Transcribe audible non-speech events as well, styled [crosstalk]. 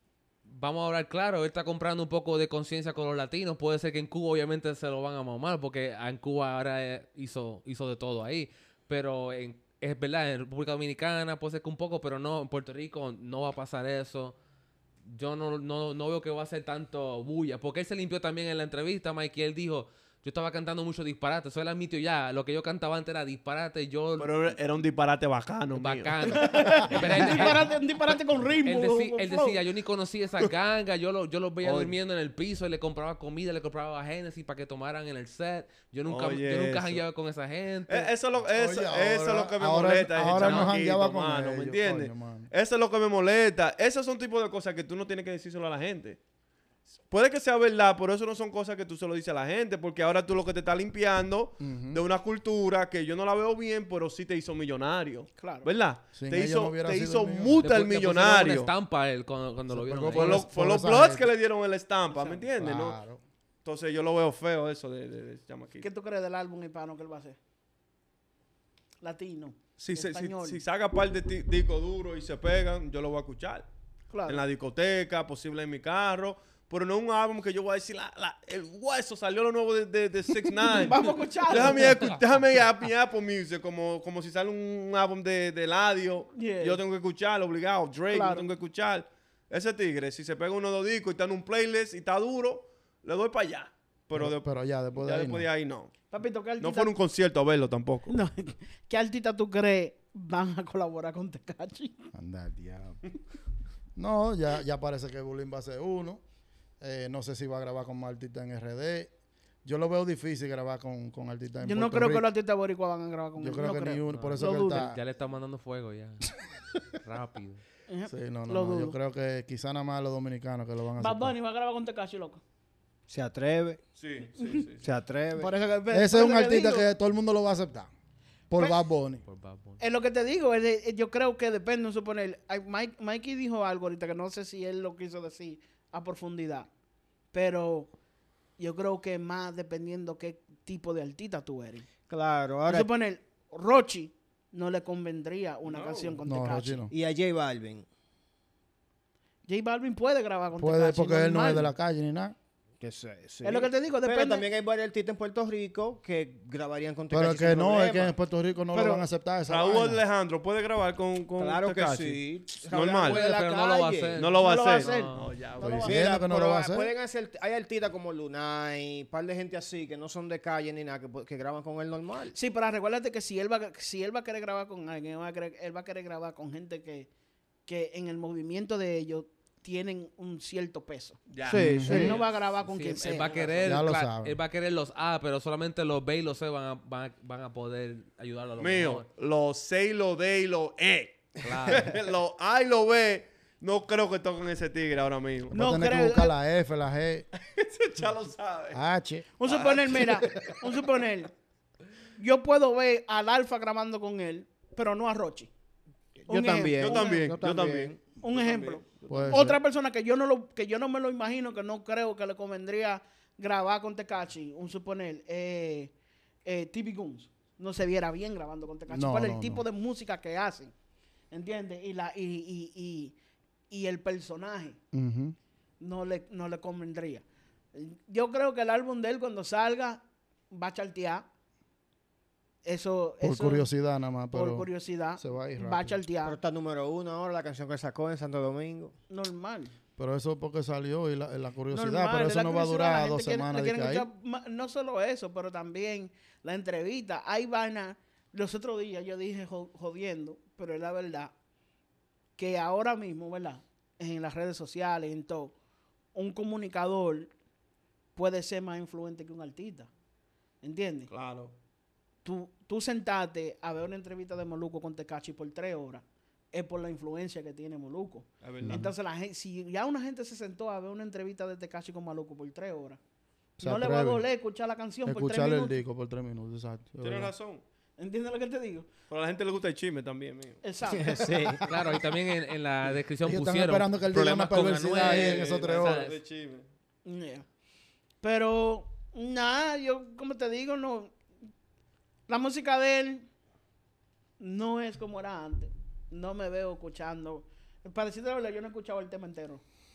vamos a hablar claro, él está comprando un poco de conciencia con los latinos. Puede ser que en Cuba obviamente se lo van a mamar, porque en Cuba ahora eh, hizo, hizo de todo ahí. Pero en- es verdad, en República Dominicana puede ser que un poco, pero no, en Puerto Rico no va a pasar eso. Yo no, no, no veo que va a ser tanto bulla, porque él se limpió también en la entrevista, Mike, y él dijo... Yo estaba cantando mucho disparate, eso él admitió ya. Lo que yo cantaba antes era disparate, yo Pero era un disparate bacano. mío. bacano. Pero [laughs] él- Un él- disparate, un disparate con ritmo. él, decí- con él flow. decía, yo ni conocía esa ganga, yo, lo, yo los veía Oye. durmiendo en el piso, le compraba comida, le compraba Genesis para que tomaran en el set. Yo nunca, Oye, yo nunca eso. jangueaba con esa gente. Eh, Eso, es lo, eso, Este, Oye, eso es ahora- lo que me ahora- molesta. ese ahora no chamaquito, jangueaba con mano, ¿Me ellos, entiendes? coño, mano. Eso es lo que me molesta. Esas son tipos de cosas que tú no tienes que decírselo a la gente. Puede que sea verdad, pero eso no son cosas que tú se lo dices a la gente, porque ahora tú lo que te estás limpiando Ujú. de una cultura que yo no la veo bien, pero sí te hizo millonario. Claro. ¿Verdad? Sin te ellos no hizo, hubiera te sido hizo el millonario. Le pu- muta el le pusieron Una millonario. estampa a él cuando, cuando Se lo vieron. pegó ahí. Por los, Por por esa los blogs gente. que le dieron en la estampa, ¿me entiendes? no? Claro. Entonces yo lo veo feo eso de, de, de chamaquito. ¿Qué tú crees del álbum hispano que él va a hacer? Latino. Si, se- si, español. si saca par de ti- discos duros y se pegan, yo lo voy a escuchar. Claro. En la discoteca, posible en mi carro. Pero no un álbum que yo voy a decir, la- la- el hueso salió lo nuevo de, de, de [laughs] 6ix9ine. Vamos a escucharlo. Déjame ir, a escu- déjame ir a mi Apple Music, como, como si sale un álbum de, de Ladio. Yeah. Yo tengo que escuchar, obligado. Drake, yo Claro. tengo que escuchar. Ese tigre, si se pega uno de los discos y está en un playlist y está duro, le doy para allá. Pero, de- pero ya después de ya ahí después no. de ahí no. Papito, ¿qué artista, No fue a un concierto a verlo [laughs] tampoco. No, ¿qué artista tú crees van a colaborar con Tecachi? Anda, al diablo. no, ya, ya parece que Bulín va a ser uno. Eh, no sé si va a grabar con más artistas en RD. Yo lo veo difícil grabar con, con artistas en Yo no Puerto creo que Rico. los artistas boricuas van a grabar con Yo él, creo no que ni uno. Por No. eso Lo que él dudo. está... Ya le está mandando fuego ya. Rápido. Ajá. Sí, no, Lo no, no. dudo. Yo creo que quizá nada más los dominicanos que lo van a Bad hacer. Bunny va a grabar con Tecachi, loco. Se atreve, Sí, sí, sí. sí. se atreve. Por eso que, por Ese eso es un artista digo- que todo el mundo lo va a aceptar. Por Pues- Bad Bunny. Por Bad Bunny. Es lo que te digo, es de- eh, yo creo que depende, no suponer. ay, Mike, Mikey dijo algo ahorita que no sé si él lo quiso decir a profundidad, pero yo creo que más dependiendo qué tipo de artista tú eres. Claro, Por ahora suponer, Rochi no le convendría una No. canción con No, Tekashi. Rochi no. Y a J Balvin. J Balvin puede grabar con Puede, Tekashi, porque él no es normal. de la calle ni nada. Que sé, sí. Es lo que te digo, depende. Pero también hay varios artistas en Puerto Rico que grabarían con Pero Tekashi que sin no, es que problema. en Puerto Rico no Pero lo van a aceptar esa Raúl vaina. Alejandro puede grabar con, con este Claro que Tekashi? sí. Normal. Puede, pero no lo va a hacer. No lo va No a hacer. No. No, ya, Estoy bro. diciendo Mira, que pero no ah, lo va a pueden hacer. hacer, hay artistas como Lunay, un par de gente así que no son de calle ni nada, que, pu- que graban con él normal. Sí, pero recuérdate que si él va, si él va a querer grabar con alguien, él va a querer, él va a querer grabar con gente que, que en el movimiento de ellos tienen un cierto peso. Ya. Sí, Ujú. sí. Él no va a grabar con Sí, quien él sea. va a querer, Ya lo cla- saben. él va a querer los A, pero solamente los B y los C van a, van a, van a poder ayudarlo a lo Mío, mejor. lo C, y lo D y lo E. Claro. [laughs] lo A y lo B. No creo que toquen ese tigre ahora mismo. Va a No tener que creo- eh. buscar la F, la G, [laughs] ya lo sabe. H. Un suponer, mira, un suponer. Yo puedo ver al Alfa grabando con él, pero no a Rochi. Un Yo ejemplo, también, yo Yo también. también. Un, un ejemplo. Puede Otra persona que yo no lo, que yo no me lo imagino, que no creo que le convendría grabar con Tekashi, un suponer, eh, eh, TV Guns. No se viera bien grabando con Tekashi No, por el no, tipo no. de música que hacen. ¿Entiendes? Y la, y, y, y- y el personaje ser. Ujú. no le, no le convendría. Yo creo que el álbum de él cuando salga va a chartear. Eso, Por eso- curiosidad nada más, por pero curiosidad, se va a ir va a rápido. Pero chartear. está número uno ahora, la canción que sacó en Santo Domingo. Normal. pero eso porque salió y la, la curiosidad, Normal, pero es eso la no va a curiosidad, la durar gente dos quiere- semanas le de quieren que ahí. escuchar ma- No solo eso, pero también la entrevista. Hay vaina. Los otros días yo dije jo- jodiendo, pero es la verdad que ahora mismo, ¿verdad? En las redes sociales, en todo, un comunicador puede ser más influente que un artista. ¿Entiendes? Claro. Tú, tú sentarte a ver una entrevista de Moluco con Tecachi por tres horas es por la influencia que tiene Moluco. Es verdad. Entonces, la gente, si ya una gente se sentó a ver una entrevista de Tekashi con Maluco por tres horas, Se no le va a atreven. doler escuchar la canción por tres Escucharle el minutos. disco por tres minutos, exacto. es Tienes verdad. razón. ¿Entiendes lo que te digo? Pero a la gente le gusta el chisme también, mío. Exacto. [laughs] Sí. Claro, y también en, en la descripción Ellos están pusieron esperando que él diga problemas una con perversidad ahí en Anuel, esos tres o sea, horas. De chisme. Yeah. Pero, nada, yo, como te digo, no. La música de él no es como era antes. No me veo escuchando. Para decirte la verdad, yo no he escuchado el tema entero,